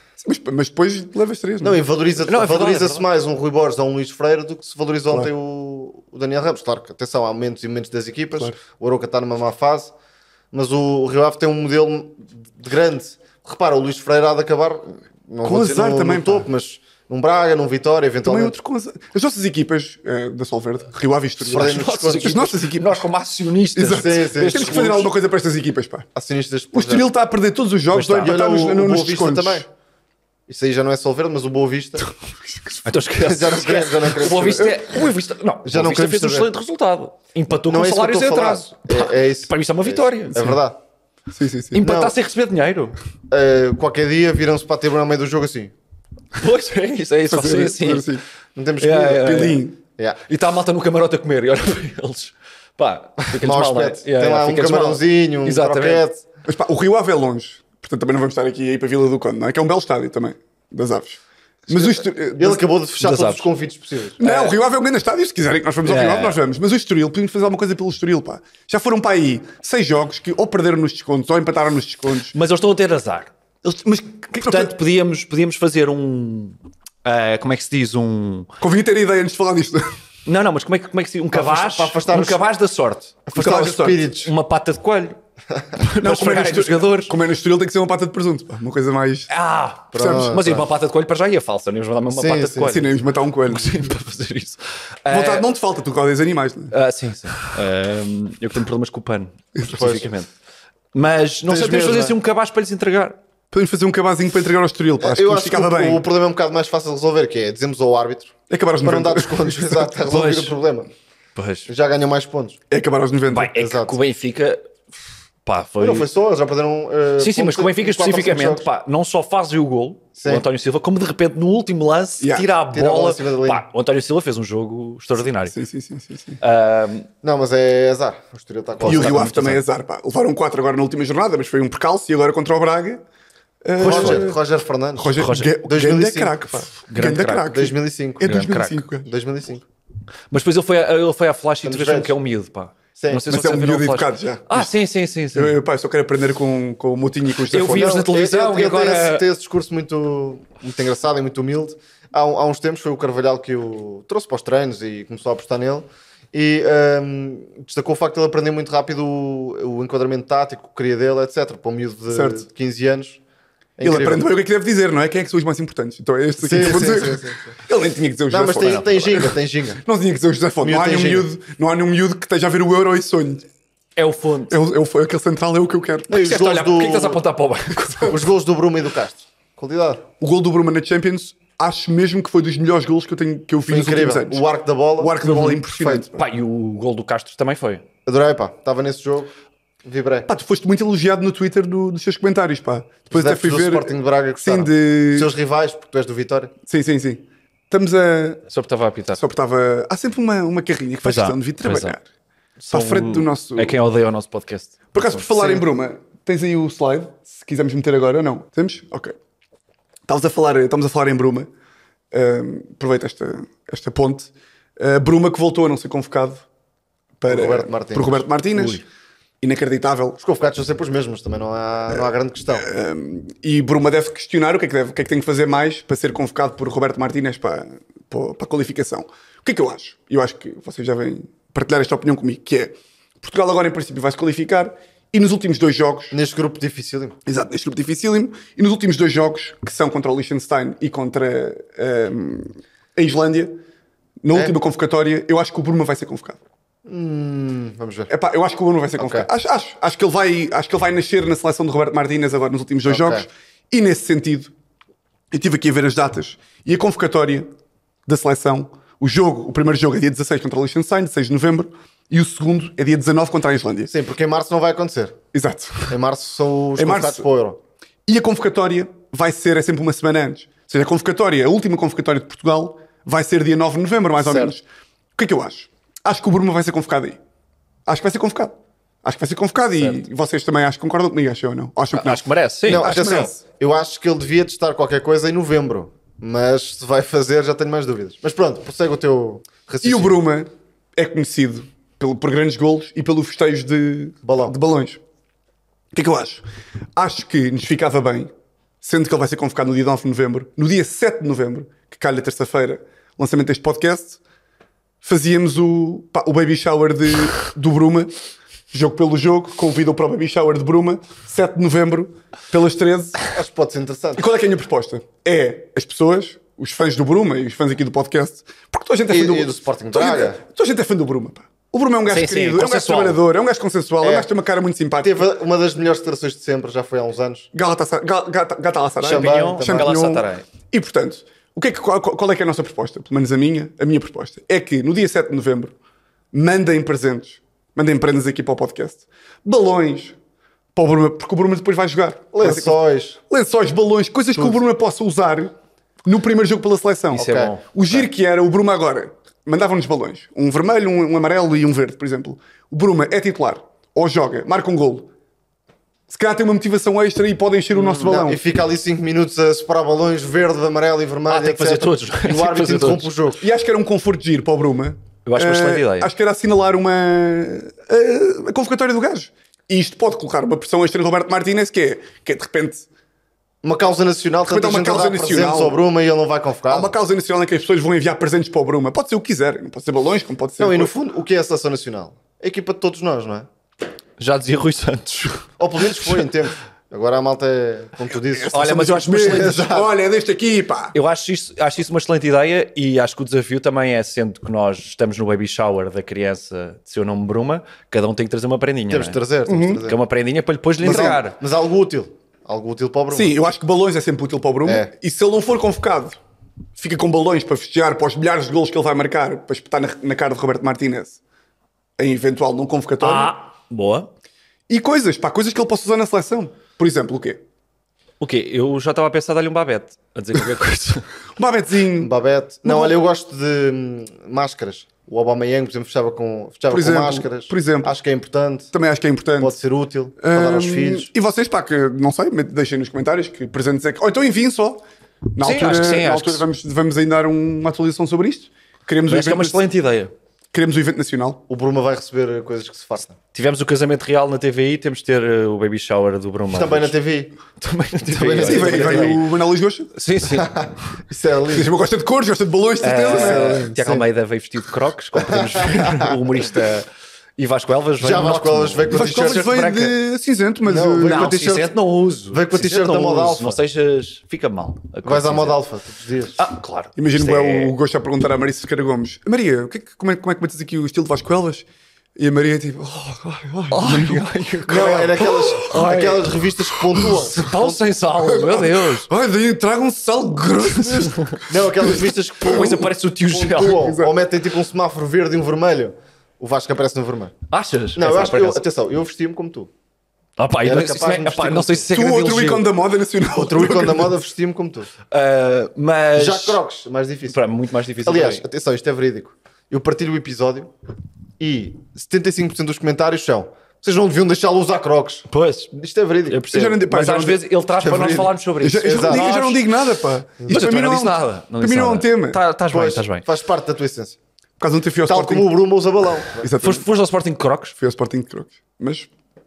Mas, mas depois levas três, não não, é? e valoriza- Não, é verdade, valoriza-se é verdade. mais um Rui Borges ou um Luís Freire do que se valorizou ontem o, o Daniel Ramos. Claro que, atenção, há momentos e momentos das equipas, o Aroca está numa má fase, mas o, o Rio Ave tem um modelo de grande. Repara, o Luís Freire há de acabar não Com vou dizer azar no, também, no pá. topo, mas num Braga, num Vitória, Também eventualmente. outro coisa. As nossas equipas eh, da Solverde, Rio Ave e Estoril. Perdemos As descontos. nossas- As nossas equipas. Nós, como acionistas, Exato. Sim, sim. Temos que fazer alguma coisa para estas equipas, pá. Acionistas de O Estoril está a perder todos os jogos, Pois vai está. empatar E olha nos, o- nos o Boa Vista descontos. também. Isso aí já não é Solverde, mas o Boa Vista. Então esquece. Já não queremos, já não queremos O Boa Vista, é- o Boa Vista, não, o Já Boa não Vista queremos fez um saber. excelente resultado. Empatou Não com é isso que eu salários em estou a falar. atraso. É, é isso. Para mim isso é uma vitória. É verdade. Sim, sim, sim. Empatar Não. sem receber dinheiro. Eh, qualquer dia viram-se para a tribuna no meio do jogo assim. Pois é, isso é isso. Fazer- Fazer, assim. fazer assim. Não temos É, comida. é, é. Pelinho. Yeah. E está a malta no camarote a comer e olha para eles. Pá, fica-lhes Mau mal, não é? aspecto. Yeah, Tem lá yeah, um fica-lhes mal. camarãozinho, um Exatamente. croquete. Mas pá, o Rio Ave é longe. Portanto, também não vamos estar aqui aí para a Vila do Conde, não é? Que é um belo estádio também, das aves. Mas o eh, Estoril. Ele acabou de fechar Das todos aves. os convites possíveis. Não, o Rio Ave é um grande estádio. Se quiserem que nós vamos ao É. Rio Ave, nós vamos. Mas o Estoril, podemos fazer alguma coisa pelo Estoril, pá. Já foram para aí seis jogos que ou perderam nos descontos ou empataram nos descontos. Mas eles estão a ter azar. Eles- Mas que- Portanto, podíamos, podíamos fazer um. ah, como é que se diz? Um. convinha ter ideia antes de falar disto. Não, não, mas como é que, como é que se. Um cavaz. afastar- para afastar um os- cavaz da sorte. Afastar Um os cavaz da sorte. espíritos. Uma pata de coelho. Não, como é, no os Estoril, jogadores. como é no Estoril, tem que ser uma pata de presunto, pá. Uma coisa mais. Ah, Percebes? mas ir uma pata de coelho para já ia falsa, não íamos mandar mesmo uma Sim, pata sim, de coelho. Sim, nem vamos matar um coelho. Sim, para fazer isso. Vontade Eh, não te falta, tu que odeias animais, né? ah, sim, sim. Ehm, eu que tenho problemas com o pano, especificamente. Mas não Tens sei, podemos medo, fazer não é? assim um cabaz para lhes entregar. Podemos fazer um cabazinho para entregar ao Estoril, pá. Acho Eu que nos acho que o, ficava bem. o problema é um bocado mais fácil de resolver, que é dizemos ao árbitro É acabar aos para não 90. dar descontos. Exato, está resolvido Pois. o problema. Pois. Já ganham mais pontos. É acabar aos 90. Bem, é Exato. que o Benfica. Pá, foi. Não foi só, eles já perderam. eh, Sim, sim, mas pontos com o Benfica em quatro ou cinco especificamente, jogos. pá, não só fazem o gol, Sim. o António Silva, como de repente no último lance Yeah. tira, a Tira a bola bola. em cima da linha. Pá, o António Silva fez um jogo extraordinário. Sim, sim, sim, sim, É, sim. Não, mas é azar. O Estoril está com e o azar. tá Rio Ave também é azar, pá. Levaram 4 agora na última jornada, mas foi um percalço e agora contra o Braga. eh, Roger, Roger Fernandes. Roger, Roger. Roger. Ganda 2005. craque, pá. Grande Ganda craque. craque. 2005. É Grande 2005, cara. 2005. Mas depois ele foi, a- ele foi à flash e tu Estamos vês como velhos. que é humilde, pá. Sim. Mas vocês é um viram a miúdo Flash. educado já. Ah, sim, sim, sim. sim. Eu, eu, pá, eu só quero aprender com, com o Moutinho e com o Estefão. vi-os Não, na televisão eu- e eu agora- tenho esse, tenho esse discurso muito, muito engraçado e muito humilde. Há, um- há uns tempos foi o Carvalhal que o trouxe para os treinos e começou a apostar nele. E hum, destacou o facto de ele aprender muito rápido o, o enquadramento tático, o que queria dele, etc. Para um miúdo de, Certo. de 15 anos. É Ele incrível. aprende bem o que é que deve dizer, não é? Quem é que são os mais importantes? Então é este aqui Sim, que eu vou sim, dizer. sim, sim, Ele nem tinha que dizer o José Não, mas Fonte. tem, tem ginga, tem ginga. Não tinha que dizer o José Fonte. Não, há Miúdo nenhum tem miúdo, não há nenhum miúdo que esteja a ver o Euro e sonho. É o fundo. É o, é o- aquele central é o que eu quero. Não, e os Disseste, gols olha, do- porquê que estás a apontar para o banco? Os gols do Bruma e do Castro. Qualidade. O gol do Bruma na Champions, acho mesmo que foi dos melhores gols que eu, tenho, que eu vi Foi nos últimos incrível. anos. O arco da bola. O arco da bola é impressionante. Pá, e o gol do Castro também foi. Adorei, pá. Estava nesse jogo. Vibrei. Pá, tu foste muito elogiado no Twitter do- dos seus comentários, pá. Depois até Adeptos fui do ver. Sporting de Braga que Sim, gostaram. de. Seus rivais, porque tu és do Vitória. Sim, sim, sim. Estamos a. Só porque estava a apitar. Só porque estava. Há sempre uma, uma carrinha que faz Pois há, questão de vir pois há. trabalhar. São à frente do nosso- É quem odeia o nosso podcast. Por acaso, por falar Sim. em Bruma, tens aí o slide, se quisermos meter agora ou não. Temos? Ok. Estávamos a falar, estamos a falar em Bruma. Ahm, aproveita esta, esta ponte. Ah, Bruma que voltou a não ser convocado para, Por Roberto Martínez. por Roberto Martínez. Inacreditável. Os convocados são sempre os mesmos, também não há, não há grande questão. E Bruma deve questionar o que, é que deve- o que é que tem que fazer mais para ser convocado por Roberto Martínez para, para, para a qualificação. O que é que eu acho? Eu acho que vocês já vêm partilhar esta opinião comigo, que é Portugal agora em princípio vai se qualificar e nos últimos dois jogos Neste grupo dificílimo. Exato, neste grupo dificílimo. E nos últimos dois jogos, que são contra o Liechtenstein e contra hum, a Islândia, na última convocatória, eu acho que o Bruma vai ser convocado. Hum, Vamos ver. Epá, eu acho que o Bruma vai ser convocado. Acho, acho, acho, que ele vai, acho que ele vai nascer na seleção de Roberto Martínez agora nos últimos dois Ok. jogos. E nesse sentido, eu estive aqui a ver as datas e a convocatória da seleção. O jogo, o primeiro jogo é dia 16 contra o Liechtenstein, 16 de novembro, e o segundo é dia 19 contra a Islândia. Sim, porque em março não vai acontecer. Exato. Em março são os Em convocados março- para o Euro. E a convocatória vai ser, é sempre uma semana antes. Ou seja, a convocatória, a última convocatória de Portugal, vai ser dia 9 de novembro, mais ou Certo. menos. O que é que eu acho? Acho que o Bruma vai ser convocado aí. Acho que vai ser convocado. Acho que vai ser convocado e vocês também acho que concordam comigo, acho eu não? Acham que não? Acho que merece, sim. não, acho que atenção. merece. eu acho que ele devia testar qualquer coisa em novembro. Mas se vai fazer, já tenho mais dúvidas. Mas pronto, prossegue o teu E raciocínio. o Bruma é conhecido pelo- por grandes golos e pelo festejo de, Balão. de balões. O que é que eu acho? Acho que nos ficava bem, sendo que ele vai ser convocado no dia 9 de novembro, no dia 7 de novembro, que calha terça-feira, lançamento deste podcast, fazíamos o, pá, o baby shower de, do Bruma, jogo pelo jogo, convido para o baby shower de Bruma, 7 de novembro, pelas 13. Acho que pode ser interessante. E qual é que é a minha proposta? É as pessoas, os fãs do Bruma e os fãs aqui do podcast, porque toda a gente é fã E- do, e do Sporting toda a gente- Braga. Toda a gente é fã do Bruma, pá. O Bruma é um gajo Sim, sim, querido, é um gajo consensual. trabalhador, é um gajo consensual, é um É. gajo que tem uma cara muito simpática. Teve uma das melhores declarações de sempre, já foi há uns anos. Galatasaray, Gal- Gata- Galatasaray, Champanhe, Champignon, também. Champignon. Galatasaray. E portanto, o que é que, qual, qual é que é a nossa proposta? Pelo menos a minha, a minha proposta é que no dia 7 de novembro mandem presentes, mandem prendas aqui para o podcast, balões para o Bruma, porque o Bruma depois vai jogar. Vai ser Lençóis. lençóis, balões, coisas que o Bruma possa usar no primeiro jogo pela seleção. Isso é Ok. bom. O giro que era o Bruma agora. Mandavam-nos balões. Um vermelho, um, um amarelo e um verde, por exemplo. O Bruma é titular. Ou joga, marca um golo. Se calhar tem uma motivação extra e pode encher o nosso balão. Não, e fica ali 5 minutos a separar balões verde, amarelo e vermelho. Ah, tem que fazer etc. todos. E é? Tem que o árbitro fazer interrompe todos. o jogo. E acho que era um conforto de giro para o Bruma. Eu acho uma Eh, excelente ideia. Acho que era assinalar uma eh, a convocatória do gajo. E isto pode colocar uma pressão extra no Roberto Martínez, que é, que é de repente Uma causa nacional, tanta há uma gente causa a dar nacional. presentes ao Bruma e ele não vai Há convocar. uma causa nacional em que as pessoas vão enviar presentes para o Bruma. Pode ser o que quiser, não pode ser balões, como pode ser. Não, e no fundo, o que é a seleção nacional? É a equipa de todos nós, não é? Já dizia Rui Santos. Ou pelo menos foi em tempo. Agora a malta é, como tu dizes, Olha, mas eu acho uma excelente Mesmo, Olha, é deste aqui, pá. Eu acho isso, acho isso uma excelente ideia e acho que o desafio também é, sendo que nós estamos no baby shower da criança de seu nome Bruma, cada um tem que trazer uma prendinha. temos de não é? trazer, temos Uhum. de trazer. Que é uma prendinha para depois lhe Mas, entregar. mas algo útil. Algo útil para o Bruno. Sim, eu acho que balões é sempre útil para o Bruma. É. E se ele não for convocado, fica com balões para festejar, para os milhares de golos que ele vai marcar, para espetar na, na cara de Roberto Martínez em eventual não convocatório. Ah, boa. E coisas, pá, coisas que ele possa usar na seleção. Por exemplo, o quê? O quê? Eu já estava a pensar dar-lhe um babete, a dizer qualquer coisa. Um babetezinho. Babette. Não, olha, eu gosto de hum, máscaras. O Obama por exemplo, fechava com, fechava Por com exemplo, máscaras. por exemplo. Acho que é importante. Também acho que é importante. Pode ser útil. Para dar aos Hum, filhos. E vocês, pá, que não sei, met- deixem nos comentários que presentes é que. Ou então enviem só. Na Sim, altura, acho que sim, na acho altura que vamos, vamos ainda dar um- uma atualização sobre isto. Queremos o, Mas acho que é evento, uma excelente ideia. queremos o evento nacional. O Bruma vai receber coisas que se fartam. Tivemos o casamento real na TVI, temos de ter eh, o baby shower do Bruma. Também na TV. Também na TVI. Também na olha, Sim, também TV. vem, na vem TVI. o Ana Luís Gosta. Sim, sim. Isso é lindo. Diz-me, gosta de cores, gosta de balões, de certeza. não é? Eh, Tiago Almeida veio vestido de crocs, como podemos ver. O humorista e Vasco Elvas veio Já de Vasco Moto. Elvas veio com Vasco Alves t-shirt veio branca. de cinzento, mas. Não, uh, não. veio Não, com t-shirt- cinzento não uso. Veio com a t-shirt Cinzento da não Moda uso. Alfa. Não sejas... Fica mal. A cor Vais à cinzenta. moda alfa todos os dias. Ah, claro. Imagino Isto é... é- o Gosta a perguntar à Maria Sequeira Gomes: Maria, o que é que- como, é, como é que metes aqui o estilo de Vasco Elvas? E a Maria, tipo, oh, ai, ai, Não, era aquelas, aquelas revistas que pontuam. Pão sem sal, meu Deus. ai, daí traga um sal grosso. deste." Não, aquelas revistas que Pois aparece o tio Gel. pontuam. Ou metem tipo um semáforo verde e um vermelho. O Vasco aparece no vermelho. Achas? Não, Essa é eu acho que eu- aparece. atenção, eu vestia-me como tu. Ah, pá, Era não, sei se capaz é- de me pá, não sei se é Tu, grande outro elogio. ícone da moda nacional. Outro ícone da moda vestia-me como tu. Ah, mas. Já Crocs, mais difícil. Pá, é muito mais difícil. Aliás, também. atenção, isto é verídico. Eu partilho o episódio e 75% dos comentários são vocês não deviam deixá-lo usar crocs. pois. Isto é verídico. Eu percebo. já não digo- pá, mas já às não vezes ele traz para nós falarmos sobre Eu isso. já, eu já não Exato. digo, eu já não digo nada, pá. Isto Mas eu para mim também não é disse um- nada. para disse mim não é um nada. tema. Tá- Estás bem, Pois, estás bem. Faz parte da tua essência. Por causa de um teve ao Tal Sporting. como o Bruma usa balão. Foste, Exatamente. foste ao Sporting de Crocs? Fui ao Sporting de Crocs. Mas